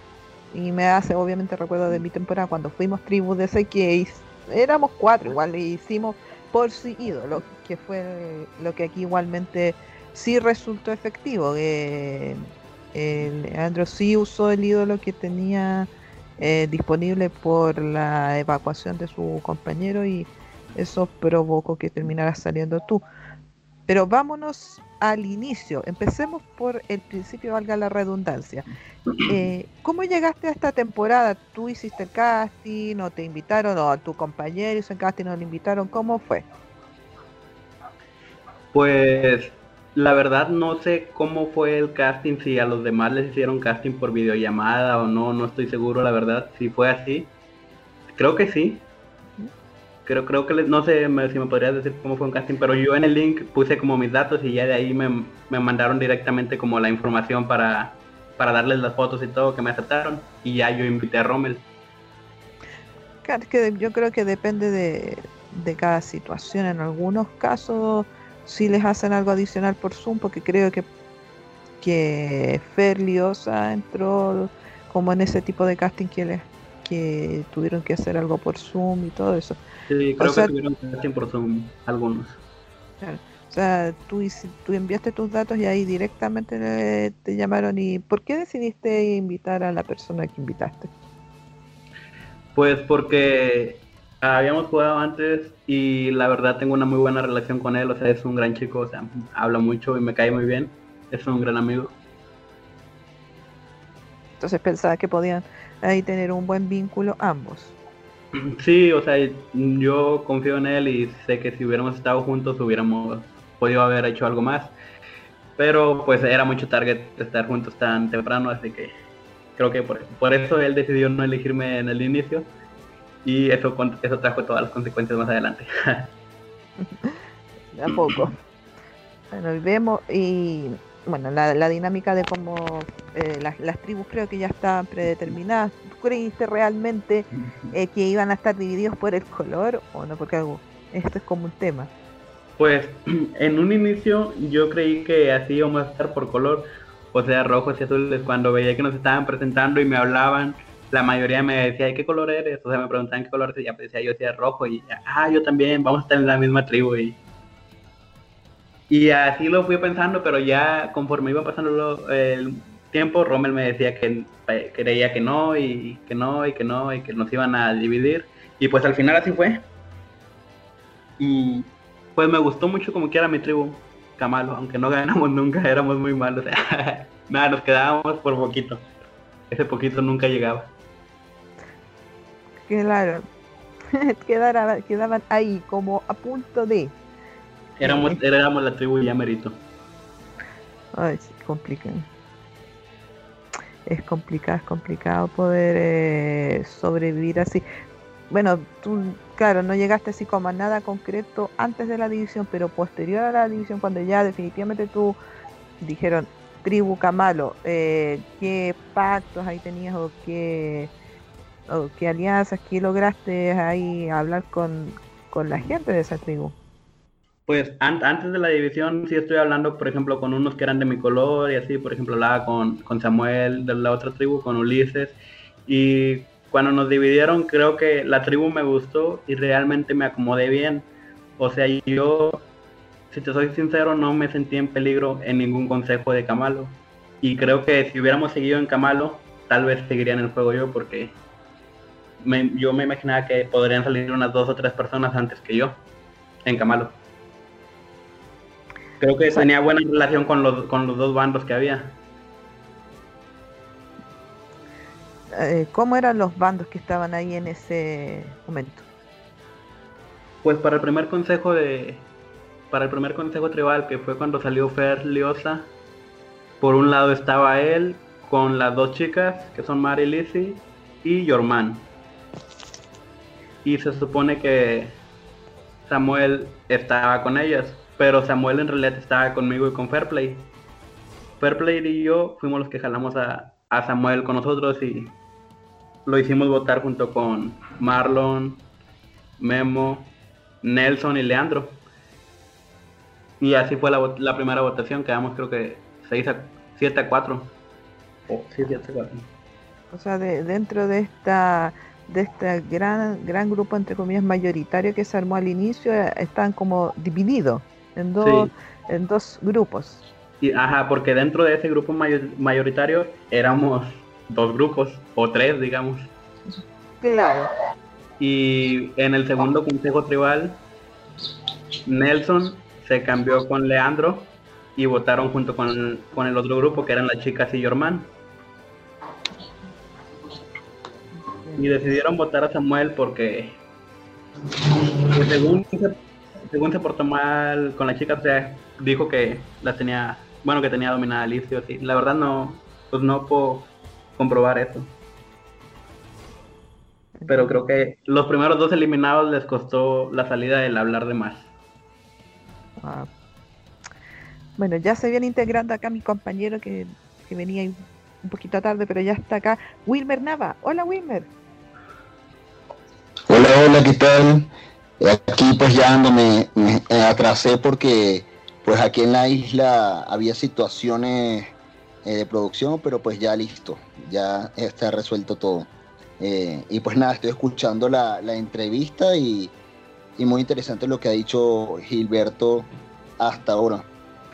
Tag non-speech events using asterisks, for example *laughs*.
y me hace obviamente recuerdo de mi temporada cuando fuimos Tribus de Seis, que éramos cuatro, igual le hicimos por sí ídolo, que fue lo que aquí igualmente sí resultó efectivo. Que Leandro sí usó el ídolo que tenía eh, disponible por la evacuación de su compañero y eso provocó que terminara saliendo tú. Pero vámonos al inicio, empecemos por el principio, valga la redundancia. Eh, ¿Cómo llegaste a esta temporada? ¿Tú hiciste el casting o te invitaron o tu compañero hizo el casting o le invitaron? ¿Cómo fue? Pues la verdad no sé cómo fue el casting, si a los demás les hicieron casting por videollamada o no, no estoy seguro la verdad, si fue así. Creo que sí. Creo, creo que no sé si me podrías decir cómo fue un casting, pero yo en el link puse como mis datos y ya de ahí me, mandaron directamente como la información para, para darles las fotos y todo que me aceptaron y ya yo invité a Rommel. Que yo creo que depende de, de cada situación. En algunos casos si les hacen algo adicional por Zoom, porque creo que, que Ferliosa entró como en ese tipo de casting que les que tuvieron que hacer algo por Zoom y todo eso. Sí, creo que tuvieron casting por Zoom algunos. O sea, tú, tú enviaste tus datos y ahí directamente te llamaron. ¿Y por qué decidiste invitar a la persona que invitaste? Pues porque habíamos jugado antes y la verdad tengo una muy buena relación con él, o sea, es un gran chico, o sea, habla mucho y me cae muy bien, es un gran amigo. Entonces pensaba que podían ahí tener un buen vínculo ambos. Sí, o sea, yo confío en él y sé que si hubiéramos estado juntos hubiéramos podido haber hecho algo más. Pero pues era mucho target estar juntos tan temprano, así que creo que por, por eso él decidió no elegirme en el inicio y eso, eso trajo todas las consecuencias más adelante. De *laughs* a poco. Bueno, y vemos, y bueno, la, dinámica de cómo eh, las, tribus creo que ya estaban predeterminadas. ¿Tú creíste realmente eh, que iban a estar divididos por el color o no? Porque algo, esto es como un tema. Pues *clears throat* en un inicio yo creí que así íbamos a estar por color, o sea, rojos y azules. Cuando veía que nos estaban presentando y me hablaban, la mayoría me decía, qué color eres? O sea, me preguntaban qué color eres, y ya decía yo decía rojo, y ah, yo también, vamos a estar en la misma tribu. Y, y así lo fui pensando, pero ya conforme iba pasando el tiempo, Rommel me decía que creía que no, y que no, y que no, y que nos iban a dividir. Y pues al final así fue. Y pues me gustó mucho como que era mi tribu, Camalo, aunque no ganamos *laughs* nunca, éramos muy malos. *laughs* Nada, nos quedábamos por poquito. Ese poquito nunca llegaba. Claro, *laughs* quedaban, quedaban ahí como a punto de. Éramos, éramos la tribu ya merito. Ay, sí, complicado. Es complicado, es complicado poder eh, sobrevivir así. Bueno, tú claro, no llegaste así como a nada concreto antes de la división, pero posterior a la división, cuando ya definitivamente tú dijeron tribu Camalo, eh, ¿qué pactos ahí tenías o qué, o qué alianzas, qué lograste ahí hablar con, la gente de esa tribu? Pues antes de la división sí estoy hablando, por ejemplo, con unos que eran de mi color y así, por ejemplo, hablaba con, con Samuel de la otra tribu, con Ulises, y cuando nos dividieron, creo que la tribu me gustó y realmente me acomodé bien. O sea, yo, si te soy sincero, no me sentí en peligro en ningún consejo de Camalo. Y creo que si hubiéramos seguido en Camalo, tal vez seguiría en el juego yo, porque yo me imaginaba que podrían salir unas dos o tres personas antes que yo en Camalo. Creo que tenía buena relación con los, con los dos bandos que había. Eh, ¿cómo eran los bandos que estaban ahí en ese momento? Pues para el primer consejo de para el primer consejo tribal que fue cuando salió Fer Liosa, por un lado estaba él con las dos chicas que son Mari Lizzie y Yorman. Y se supone que Samuel estaba con ellas, pero Samuel en realidad estaba conmigo y con Fairplay. Fairplay y yo fuimos los que jalamos a, a Samuel con nosotros y lo hicimos votar junto con Marlon, Memo, Nelson y Leandro. Y así fue la, primera votación, quedamos creo que 6 a 7 a 4. O, o sea, de, dentro de esta de este gran gran grupo entre comillas mayoritario que se armó al inicio eh, están como divididos en dos en dos grupos. Y, ajá, porque dentro de ese grupo mayoritario éramos dos grupos, o tres, digamos. Claro. Y en el segundo consejo tribal, Nelson se cambió con Leandro y votaron junto con, el otro grupo que eran las chicas y Yorman. Y decidieron votar a Samuel porque según, según se portó mal con la chica, o sea, dijo que la tenía, bueno, que tenía dominada Alicia. La verdad no, pues no puedo comprobar eso. Pero creo que los primeros dos eliminados les costó la salida del hablar de más. Ah. Bueno, ya se viene integrando acá mi compañero que, venía un poquito tarde, pero ya está acá. Wilmer Nava. Hola, Wilmer. Hola, hola, ¿qué tal? Aquí pues ya no me, me atrasé porque pues aquí en la isla había situaciones eh, de producción, pero pues ya listo, ya está resuelto todo. Eh, y pues nada, estoy escuchando la, entrevista y, muy interesante lo que ha dicho Gilberto hasta ahora.